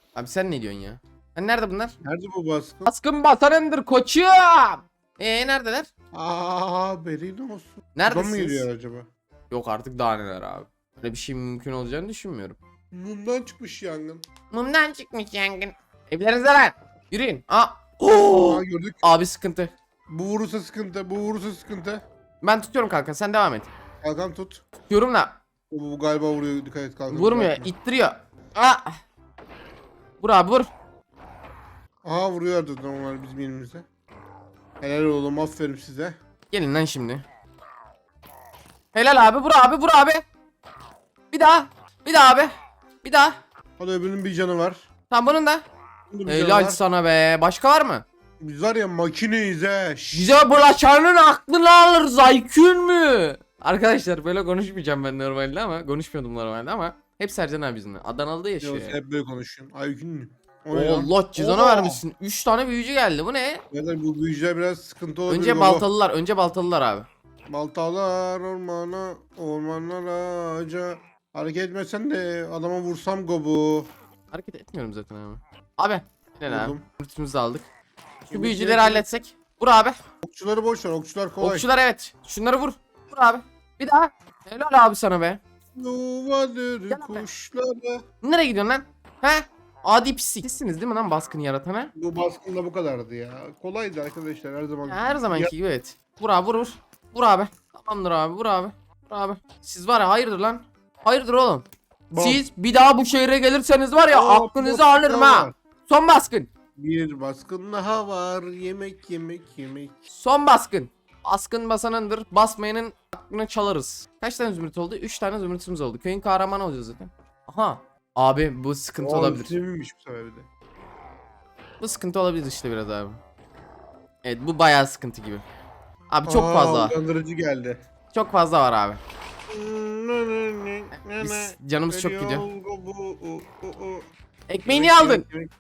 Abi sen ne diyorsun ya? Hani nerede bunlar? Nerede bu baskın? Baskın basanındır koçum. Eee neredeler? Aa berin olsun. Buradan mı Neredesiniz? geliyor acaba? Yok artık daha neler abi. Öyle bir şey mümkün olacağını düşünmüyorum. Mumdan çıkmış yangın. Mumdan çıkmış yangın. Evlerinize lan. Yürüyün. Aa. Oo. Aa gördük. Abi sıkıntı. Bu vurursa sıkıntı. Bu vurursa sıkıntı. Ben tutuyorum kanka sen devam et. Kalkan tut. Tutuyorum da Bu, galiba vuruyor. Dikkat et kalkan. vurmuyor ittiriyor. Aa. Vur abi vur. Aha vuruyordu onlar bizim yerimizde. Helal oğlum aferin size. Gelin lan şimdi. Helal abi vur abi vur abi. Bir daha. Bir daha abi. Bir daha. Hadi öbürünün bir canı var. Tamam bunun da. Bunun bir canı Helal var. sana be. Başka var mı? Biz var ya makineyiz he. Şşş. Bize bulaşanın aklını alır Zaykün mü? Arkadaşlar böyle konuşmayacağım ben normalde ama konuşmuyordum normalde ama hep Sercan abi yüzünden. Adanalı'da yaşıyor. Yok, hep böyle konuşuyorsun. Ne lan? Allah cezanı Oo. vermişsin. 3 tane büyücü geldi. Bu ne? Beyler bu büyücüler biraz sıkıntı olabilir Önce baba. baltalılar. Önce baltalılar abi. Baltalar ormana, ormanlar ağaca. Hareket etmesen de adama vursam gobu. Hareket etmiyorum zaten abi. Abi. Ne abi? Ultimizi aldık. Şu büyücüleri halletsek. Vur abi. Okçuları boş ver, okçular kolay. Okçular evet. Şunları vur. Vur abi. Bir daha. Helal abi sana be. Gel abi. kuşlara. Nereye gidiyorsun lan? He? Adi pislik. Sizsiniz değil mi lan baskını yaratan ha? Bu baskında bu kadardı ya. Kolaydı arkadaşlar her zaman. Her zamanki gibi evet. Vur abi vur vur. Vur abi. Tamamdır abi vur abi. Vur abi. Siz var ya hayırdır lan? Hayırdır oğlum? Bom. Siz bir daha bu şehre gelirseniz var ya Aa, aklınızı baskın alırım daha ha. var. Son baskın. Bir baskın daha var. Yemek yemek yemek. Son baskın. Baskın basanındır. Basmayanın aklını çalarız. Kaç tane zümrüt oldu? 3 tane zümrütümüz oldu. Köyün kahramanı olacağız zaten. Aha. Abi bu sıkıntı olabilir. Sevimmiş bu sefer bir de. Bu sıkıntı olabilir işte biraz abi. Evet bu bayağı sıkıntı gibi. Abi çok Aa, fazla. var. Uyandırıcı geldi. Çok fazla var abi. Biz, canımız çok gidiyor. Ekmeği niye aldın?